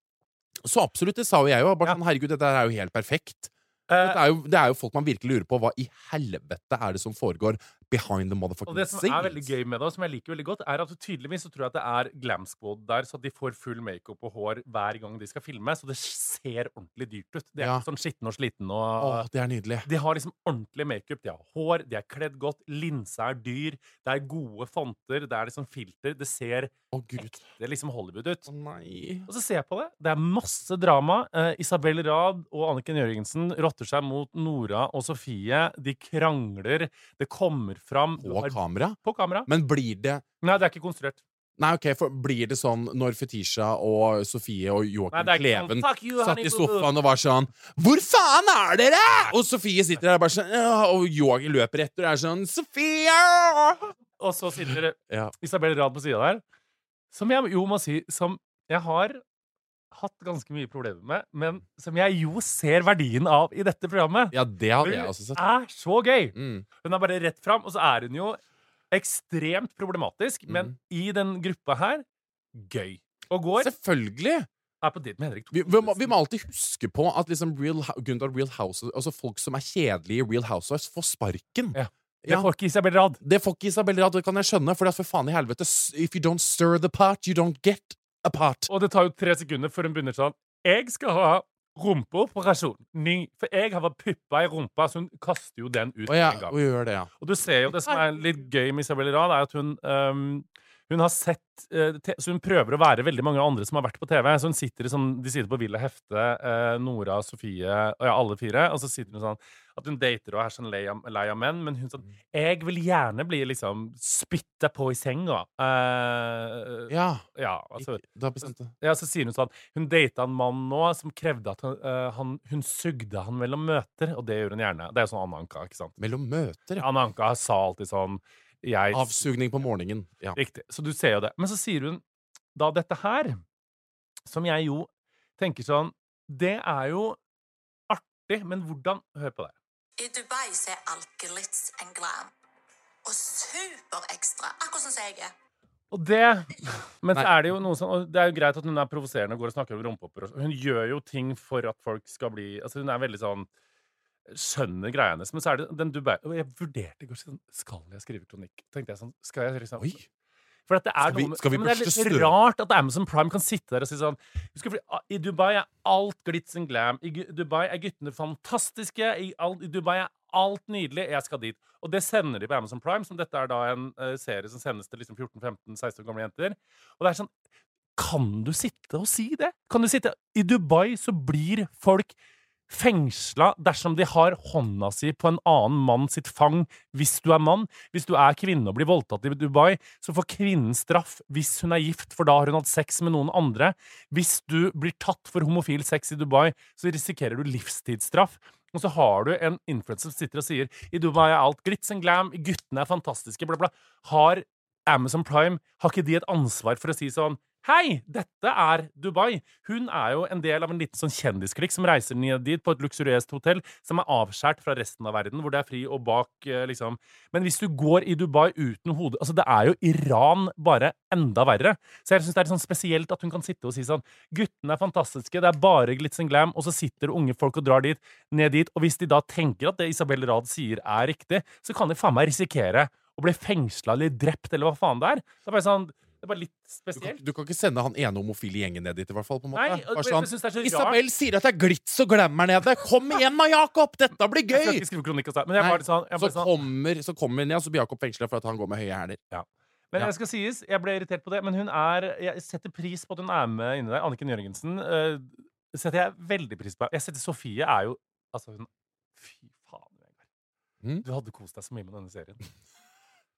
Så absolutt, det sa jo jeg jo. Bare sånn, herregud, dette her er jo helt perfekt. Dette er jo, det er jo folk man virkelig lurer på. Hva i helvete er det som foregår behind the motherfucking Og det som scenes? er veldig gøy med det, og som jeg liker veldig godt, er at tydeligvis så tror jeg at det er glam squad der, så de får full makeup og hår hver gang de skal filme, så det ser ordentlig dyrt ut. Det er Ja. ikke sånn skitten og sliten og Åh, det er nydelig. De har liksom ordentlig makeup, de har hår, de er kledd godt, linse er dyr, det er gode fonter, det er liksom filter, det ser Å, gud. ekte liksom Hollywood ut. Å, nei. Og så ser jeg på det. Det er masse drama. Eh, Isabel Rad og Anniken Jørgensen rotter seg mot Nora og Sofie. De krangler. Det kommer fram Du På har- kamera. På kamera. Men blir det Nei, det er ikke konstruert. Nei, ok, for blir det sånn når Fetisha og Sofie og Nei, Joakim det er ikke sånn, Kleven «Fuck you, satt honey, i boo-boo!» sofaen og var sånn 'Hvor faen er dere?!' Og Sofie sitter der bare sånn «Ja», Og Joakim løper etter og er sånn 'Sofie!' Og så sitter Ja. Isabel Rad på sida der, som jeg jo må si Som jeg har hatt ganske mye problemer med, men som jeg jo ser verdien av i dette programmet. Ja, det hadde jeg også Hun sett. er så gøy! Mm. Hun er bare rett fram, og så er hun jo ekstremt problematisk, Mhm. men i den gruppa her gøy. Og går Selvfølgelig! er på date med Henrik Vi, vi, må, vi må alltid huske på at liksom Real, Hou- grunnen til at Real House, altså folk som er kjedelige i Real Housewives, får sparken. Ja. Ja. Jeg får ikke Isabel Rad. Det får ikke Isabel Rad, det kan jeg skjønne, for det er for faen i helvete s- If you don't stir the pot, you don't get a pot. Og det tar jo tre sekunder før hun begynner sånn Jeg skal ha rumpeoperasjon. Ny. For jeg har vært puppa i rumpa, så hun kaster jo den ut Og ja, med en gang. og gjør det, ja. Og du ser jo det som er litt gøy med Isabel Rad, er at hun ehm, hun har sett, eh, te- så hun prøver å være veldig mange andre som har vært på TV. Så hun sitter i sånn, De sitter på Villa Hefte, eh, Nora, Sofie og ja, alle fire. Og så sitter hun sånn at hun dater og er sånn lei av, lei av menn. Men hun sånn Jeg vil gjerne bli liksom spytta på i senga. Eh, Ja. ja, altså Ikke- Du har bestemt det. ja, så sier hun sånn Hun data en mann nå som krevde at hun, eh, han, hun sugde han mellom møter, og det gjør hun gjerne. Det er jo sånn Anne Anka, ikke sant? Mellom møter, ja. Anne Anka sa alltid sånn jeg, Avsugning på morgenen. Ja. Riktig. Så du ser jo det. Men så sier hun da dette her, som jeg jo tenker sånn Det er jo artig, men hvordan Hør på det. I Dubai så er alt glitz and glam. Og superekstra. Akkurat sånn som jeg er. Og det Men så Nei. er det jo noe sånn og Det er jo greit at hun er provoserende og går og snakker om rumpehopper. og så- Hun gjør jo ting for at folk skal bli Altså Hun er veldig sånn Skjønner greia hennes. Men så er det den Dubai og Jeg vurderte i går sånn Skal jeg skrive kronikk? Tenkte jeg sånn Skal jeg liksom Oi! For at det er Skal vi- noe med- skal vi Ja, men det børste er litt støv? rart at Amazon Prime kan sitte der og si sånn Husker, fordi, ah, I Dubai er alt glitz and glam. I Gu- Dubai er guttene fantastiske. I, all, I Dubai er alt nydelig. Jeg skal dit. Og det sender de på Amazon Prime, som dette er da en eh, serie som sendes til liksom 14-15-16 år gamle jenter. Og det er sånn Kan du sitte og si det? Kan du sitte I Dubai så blir folk fengsla dersom de har hånda si på en annen mann sitt fang hvis du er mann. Hvis du er kvinne og blir voldtatt i Dubai, så får kvinnen straff hvis hun er gift, for da har hun hatt sex med noen andre. Hvis du blir tatt for homofil sex i Dubai, så risikerer du livstidsstraff. Og så har du en influenser som sitter og sier i Dubai er alt glitz and glam, guttene er fantastiske, bla, bla. Har Amazon Prime, har ikke de et ansvar for å si sånn Hei, dette er Dubai. Hun er jo en del av en liten sånn kjendisklikk som reiser ned dit på et luksuriøst hotell som er avskåret fra resten av verden, hvor det er fri og bak, eh, liksom. Men hvis du går i Dubai uten hode Altså, det er jo Iran, bare enda verre. Så jeg syns det er litt sånn spesielt at hun kan sitte og si sånn Guttene er fantastiske, det er bare glitz and glam, og så sitter det unge folk og drar dit, ned dit, og hvis de da tenker at det Isabel Rad sier, er riktig, så kan de faen meg risikere å bli fengsla eller drept eller hva faen det er. Det er bare sånn Det er bare litt Du kan, spesielt. du kan ikke sende han ene homofile gjengen ned dit, i hvert fall. på en måte. Nei, og- Bare sånn, men jeg synes det er så rart. Isabel sier at det er glitz og glam her nede! Kom igjen da, Jakob! Dette blir Jeg skal gøy! ikke skrive kronikk hos deg, men jeg Nei. var litt sånn, jeg Så ble sånn kommer, så kommer ned, og så blir Jakob fengsla for at han går med høye hæler. Men Ja. jeg skal sies, jeg ble irritert på det, men hun er Jeg setter pris på at hun er med inni der. Anniken Jørgensen eh, setter jeg veldig pris på. Jeg setter Sofie er jo Altså, hun Fy faen. Vegard. Mm. Du hadde kost deg så mye med denne serien.